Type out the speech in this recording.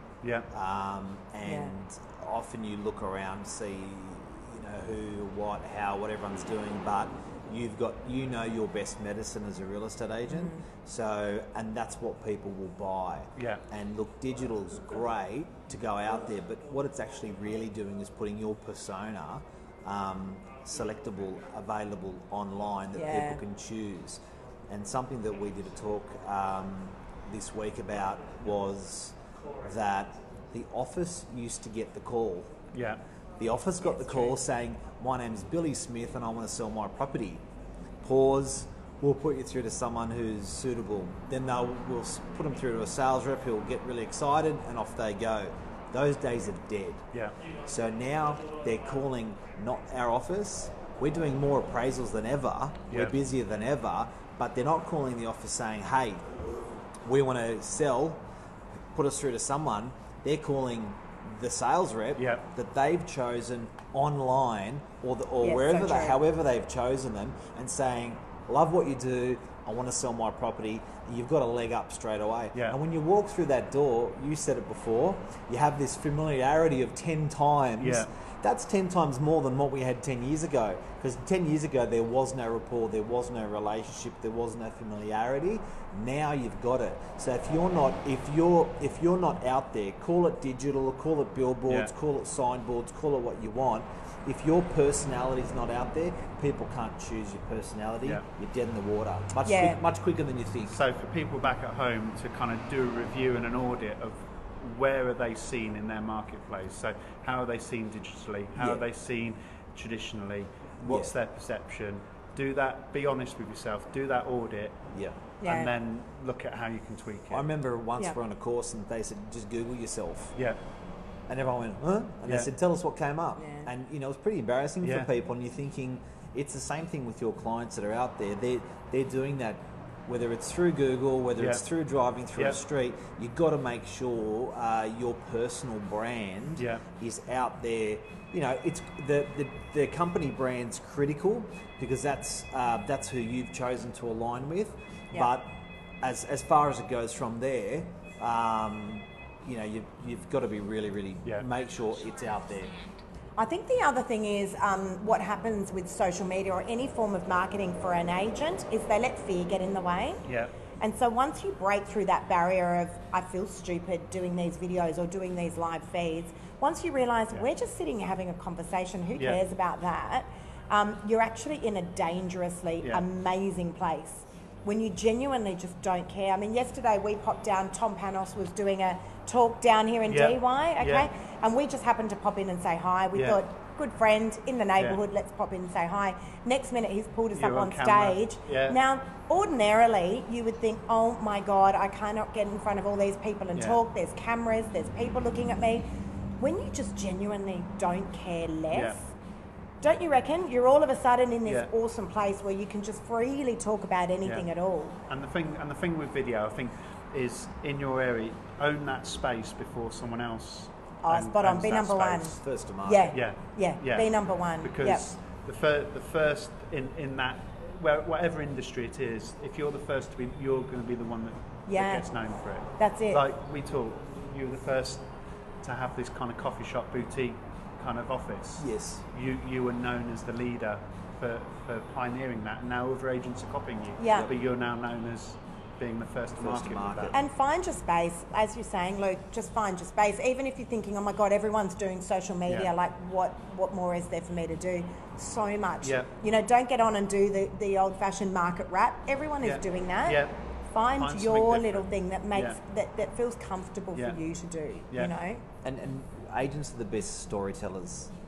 Yeah. um, and often you look around see you know who what how what everyone's Mm. doing but you've got you know your best medicine as a real estate agent so and that's what people will buy Mm-hmm. Yeah. and look digital's great to go out there but what it's actually really doing is putting your persona um, selectable available online that Yeah. people can can choose. And something that we did a talk um, this week about was that the office used to get the call. Yeah. The office got the call saying, My name's Billy Smith and I want to sell my property. Pause. We'll put you through to someone who's suitable. Then they'll we'll s- put them through to a sales rep who'll get really excited and off they go. Those days are dead. Yeah. So now they're calling not our office. We're doing more appraisals than ever. Yeah. We're busier than ever, but they're not calling the office saying, "Hey, we want to sell. Put us through to someone." They're calling the sales rep Yeah. that they've chosen online or the, or Yeah, so wherever they, true. however they've chosen them, and saying, "Love what you do. I want to sell my property, you've got a leg up straight away. Yeah. And when you walk through that door, you said it before, you have this familiarity of 10 times. Yeah. That's 10 times more than what we had 10 years ago. Because 10 years ago, there was no rapport, there was no relationship, there was no familiarity. Now you've got it. So if you're not, if you're, if you're not out there, call it digital, call it billboards, Yeah. call it signboards, call it what you want. If your personality's not out there, people can't choose your personality. Yeah. You're dead in the water. Much, Yeah. quick- much quicker than you think. So for people back at home to kind of do a review and an audit of where are they seen in their marketplace? So how are they seen digitally? How are Yeah. they seen traditionally? What's Yeah. their perception? Do that. Be honest with yourself. Do that audit, Yeah. Yeah. and then look at how you can tweak it. I remember once Yeah. we're on a course and they said, just Google yourself. yeah, And everyone went, huh? And Yeah. they said, tell us what came up. Yeah. And, you know, it's pretty embarrassing Yeah. for people. And you're thinking, it's the same thing with your clients that are out there. They're, they're doing that, whether it's through Google, whether Yeah. it's through driving through Yeah. a street. You've got to make sure uh, your personal brand Yeah. is out there. You know, it's the, the, the company brand's critical because that's, uh, that's who you've chosen to align with. Yeah. But as, as far as it goes from there, um, you know, you've, you've got to be really, really Yeah. make sure it's out there. I think the other thing is um, what happens with social media or any form of marketing for an agent is they let fear get in the way. yeah, And so once you break through that barrier of I feel stupid doing these videos or doing these live feeds, once you realise Yeah. we're just sitting having a conversation, who Yeah. cares about that? Um, you're actually in a dangerously Yeah. amazing place when you genuinely just don't care. I mean, yesterday we popped down. Tom Panos was doing a talk down here in Yeah. DY, okay, Yeah. and we just happened to pop in and say hi. We Yeah. thought. Good friend in the neighbourhood, let's pop in and say hi. Next minute, he's pulled us You're up on, on camera. stage. Yeah. Now, now, ordinarily, you would think, oh my God, I cannot get in front of all these people and Yeah. talk. There's cameras, there's people looking at me. When you just genuinely don't care less, don't you reckon? You're all of a sudden in this Yeah. awesome place where you can just freely talk about anything Yeah. at all. and the thing and the thing with video, I think, is in your area, own that space before someone else. Oh, owns- spot on. owns Be that number one. space. First of March. Yeah. Yeah. Yeah. Yeah. Be number one. because Yep. the first the first in in that where, whatever industry it is, if you're the first to be, you're going to be the one that, Yeah. that gets known for it. That's it. Like we talk, you were the first to have this kind of coffee shop boutique kind of office. Yes. You you were known as the leader for, for pioneering that, and now other agents are copying you. Yeah. But you're now known as being the first to First market, to with market. that. And find your space, as you're saying, Luke. Just find your space. Even if you're thinking, "Oh my God, everyone's doing social media. Yeah. Like, what what more is there for me to do? So much. Yeah. You know, don't get on and do the, the old fashioned market wrap. Everyone is Yeah. doing that. Yeah. Find, Find something your different. little thing that makes Yeah. that, that feels comfortable Yeah. for you to do. Yeah. You know. And, and agents are the best storytellers